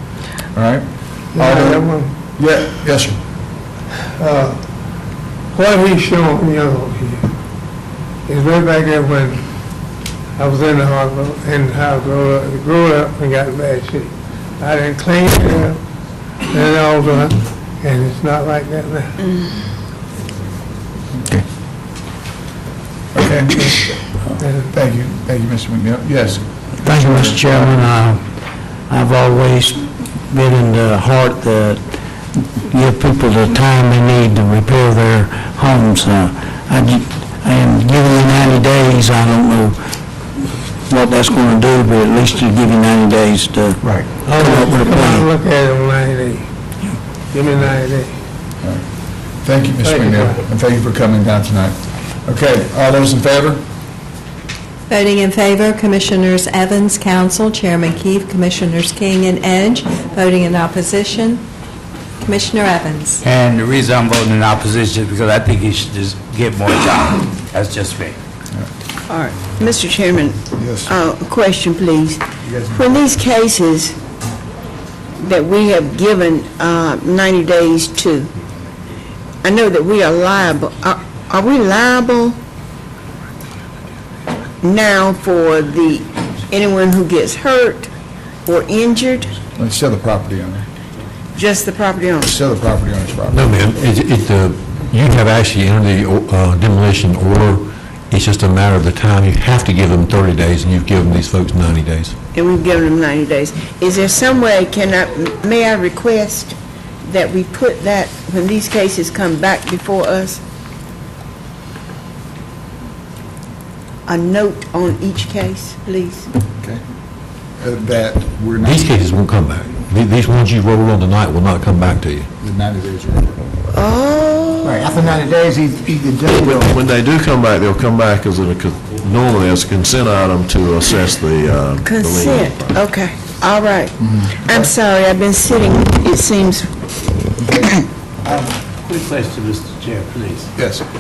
All right. Alderman- What Yeah, yes, sir. uh, he's showing yellow here is way back there when I was in the harbor, in the house, grew up- grew up and got in bad shape. I didn't clean it up, and it all done, and it's not like that now. Okay, thank you, thank you, Mr. McNeil. Yes, Thank you, Mr. Chairman. Uh, I've always been in the heart that give people the time they need to repair their homes. Uh, I ju- And giving you 90 days, I don't know what that's going to do, but at least you give you 90 days to right. come up with a Come plan. look at it ninety days. Give me ninety days. Thank you, Mr. Thank you, McNeil, and thank you for coming down tonight. Okay, all those in favor? Voting in favor, Commissioners Evans, Council, Chairman Keefe, Commissioners King and Edge. Voting in opposition, Commissioner Evans. And the reason I'm voting in opposition is because I think he should just get more time. That's just me. All right. Mr. Chairman, Yes. uh, a question, please. You guys- When these cases that we have given uh, 90 days to, I know that we are liable, are are we liable now for the, anyone who gets hurt or injured, Let's sell the property owner, just the property owner? sell the property owner's property. No, ma'am, it, it, uh, you have actually entered the uh, demolition order, it's just a matter of the time, you have to give them 30 days, and you've given these folks 90 days. and we've given them 90 days. Is there some way, can I, may I request that we put that, when these cases come back before us, a note on each case, please? Okay. Uh, That we're not, These cases won't come back. The- These ones you rolled on tonight will not come back to you. the 90 days are over. Oh, Right, after 90 days, he, he, the judge will, When they do come back, they'll come back as a, con- normally as a consent item to assess the, uh, the lien. consent, okay, all right. I'm sorry, I've been sitting, it seems, Quick question, Mr. Chair, please. Yes.